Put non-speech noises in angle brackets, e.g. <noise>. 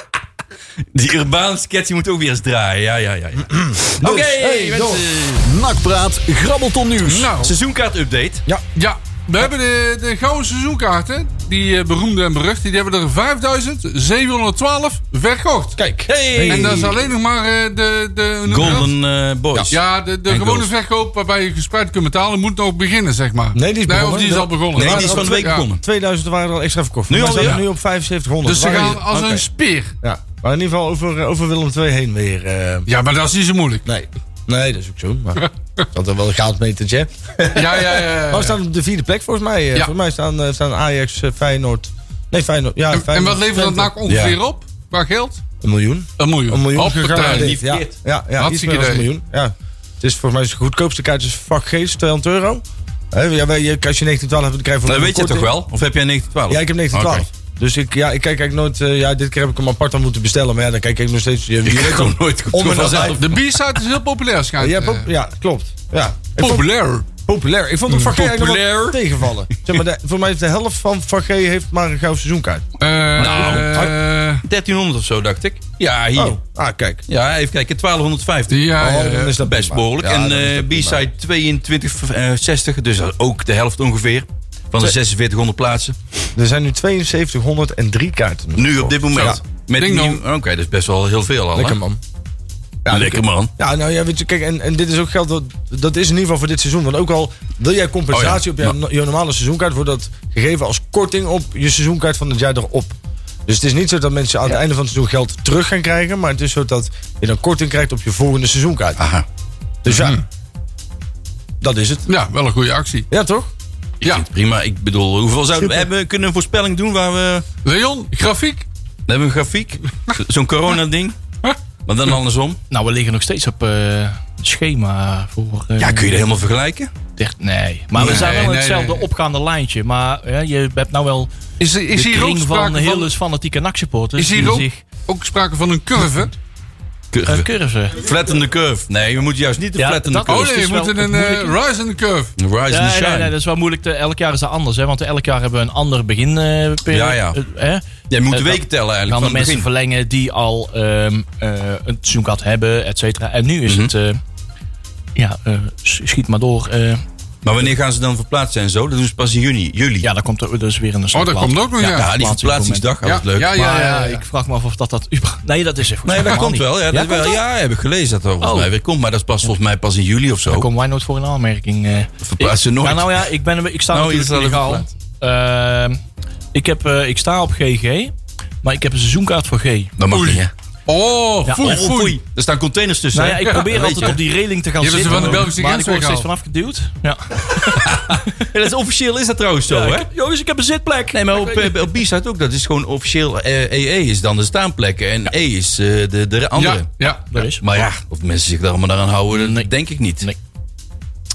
Die urbaanse sketch die moet ook weer eens draaien. Ja, ja, ja. <clears throat> ja. Oké, eh, mensen. Nakpraat, grabbelton nieuws. Nou, Seizoenkaart update. ja. We hebben de, de gouden seizoenkaarten, die eh, beroemde en berucht, die hebben er 5712 verkocht. Kijk. Hey. En dat is alleen nog maar eh, de... de hoe noem je dat? Golden eh, Boys. Ja, de, de En gewone goals. verkoop waarbij je gespreid kunt betalen moet nog beginnen, zeg maar. Nee, die is of begonnen. die is al begonnen. Nee, die is van de week Ja. begonnen. 2000 waren er al extra verkocht. Nu Maar alweer? staat nu op 7500. Dus ze Waar is gaan het? als Oké. een speer. Ja. Maar in ieder geval over, eh, over Willem II heen weer. eh, Ja, maar dat is niet zo moeilijk. nee. Nee, dat is ook zo. <laughs> Maar dat er wel een goudmetertje. hè? Ja, ja, ja. Maar we staan op de vierde plek volgens mij. eh. Ja. Volgens mij staan, eh, staan Ajax, eh, Feyenoord... Nee, Feyenoord. Ja, En, en Feyenoord, wat levert dat Twente. NAC ongeveer op? Qua geld? Een miljoen. Een miljoen. Een miljoen Hoppatee. gegarandeerd. Niet Ja, verkeerd. ja, ja iets Hartstikke meer dan een idee. miljoen. Ja. Het is volgens mij de goedkoopste kaart is vak Geest, 200 euro. Hè, ja, wij- je- als je 1912 hebt, dan krijg je Dat voor een Eh, weet je toch korting. wel? Of heb jij 1912? Ja, ik heb 1912. <laughs> Dus ik, ja, ik kijk eigenlijk nooit... eh, ja, dit keer heb ik hem apart aan moeten bestellen. Maar ja, dan kijk ik nog steeds... eh, Je, je Ik weet heb toch- gewoon nooit goed Om en vanzelf. nabij. De B-side is heel populair, schijnt. ja, eh. pop- ja, klopt. Ja. Ik vond- Populair. populair. Ik vond het vak G eigenlijk nog wel Populair. <laughs> tegenvallen. Zeg maar, de- voor mij heeft de helft van vak G heeft maar een gouden seizoenkaart. Eh, eh, 1300 of zo, dacht ik. Ja, hier. Oh, ah, kijk. Ja, even kijken. 1250. ja, ja, Oh, dan ja. is dat Best prima. behoorlijk. Ja, en dan is eh dat prima. B-side 2260. dus dat is ook de helft ongeveer. Van de 4600 plaatsen. Er zijn nu 7203 kaarten. Nu op dit moment. Ja. Met die Ding nieuwe- Oké, dat is best wel heel veel al. hè? Lekker man. Ja, Lekker man. Ja, nou ja, weet je, kijk, en, en dit is ook geld dat, dat is in ieder geval voor dit seizoen. Want ook al wil jij compensatie Oh ja, op jouw, je normale seizoenkaart, wordt dat gegeven als korting op je seizoenkaart van het jaar erop. Dus het is niet zo dat mensen aan het einde van het seizoen geld terug gaan krijgen, maar het is zo dat je dan korting krijgt op je volgende seizoenkaart. Aha. Mhm. Dus ja, dat is het. ja, wel een goede actie. Ja, toch? Ik vind het prima. Ik bedoel, hoeveel zouden we Super. hebben? Kunnen we een voorspelling doen waar we... Leon, grafiek. We hebben een grafiek. Zo- Zo'n corona-ding. Maar dan andersom. Nou, we liggen nog steeds op eh, het schema voor... eh, Ja, kun je dat helemaal vergelijken? dicht- Nee. Maar we Nee, zijn wel in nee, hetzelfde nee. opgaande lijntje. Maar ja, je hebt nou wel Is, er- is de hier ook kring van sprake heel van, eens fanatieke NAC-supporters... Is hier die ook- zich ook sprake van een curve? Curve. een curve... Flatten the curve. Nee, we moeten juist niet de Ja, flatten the dat- Oh curve. het dus nee, is we wel moeten het een eh, moeilijke- rise in the curve. Rise Ja, and nee, shine. nee, dat is wel moeilijk. te- Elk jaar is dat anders, hè? Want elk jaar hebben we een ander beginperiode. eh, Ja, ja. Jij moet de weken tellen En dan de eigenlijk van het mensen begin. verlengen die al ehm eh een Mhm. seizoenkaart hebben, et cetera. En nu is het, eh, ja, eh, s- schiet maar door. eh, Maar wanneer gaan ze dan verplaatsen en zo? Dat doen ze pas in juni, juli. Ja, dan komt er dus weer een Oh, dat komt ook nog, ja. Ja, die verplaatsingsdag, ja, altijd leuk. ja, ja, Maar ja, eh, ja. ik vraag me af of dat dat... überhaupt- Nee, dat is er volgens Nee, mij dat komt helemaal wel. Ja, niet. dat wel, komt ja heb ik gelezen dat dat volgens Oh. mij weer komt. Maar dat is pas volgens mij pas in juli of zo. Daar komen wij nooit voor in aanmerking. eh. Verplaatsen Ik- nooit. Ja, nou ja, ik, ben, ik sta Nou, natuurlijk hier is het al illegaal. Ehm, ik, heb, eh, ik sta op GG, maar ik heb een seizoenkaart voor G. Nou Dat mag niet, hè? Oh, Ja, foei, oh, Oei, foei. Er staan containers tussen. Nou ja, hè? ik probeer dat altijd weet op <laughs> je. die reling te gaan Je hebt ze zitten. van de Belgische maar grens ik word er steeds weggehaald. vanaf geduwd. Ja. Ja, dat is officieel is dat trouwens zo, hè? Jongens, ik heb een zitplek. Nee, maar op, eh, op B staat ook. Dat is gewoon officieel eh, EE is dan de staanplekken. En E is eh, de, de andere. Ja, ja. Dat is. Maar ja, of mensen zich daar allemaal aan houden, dat denk ik niet. Nee.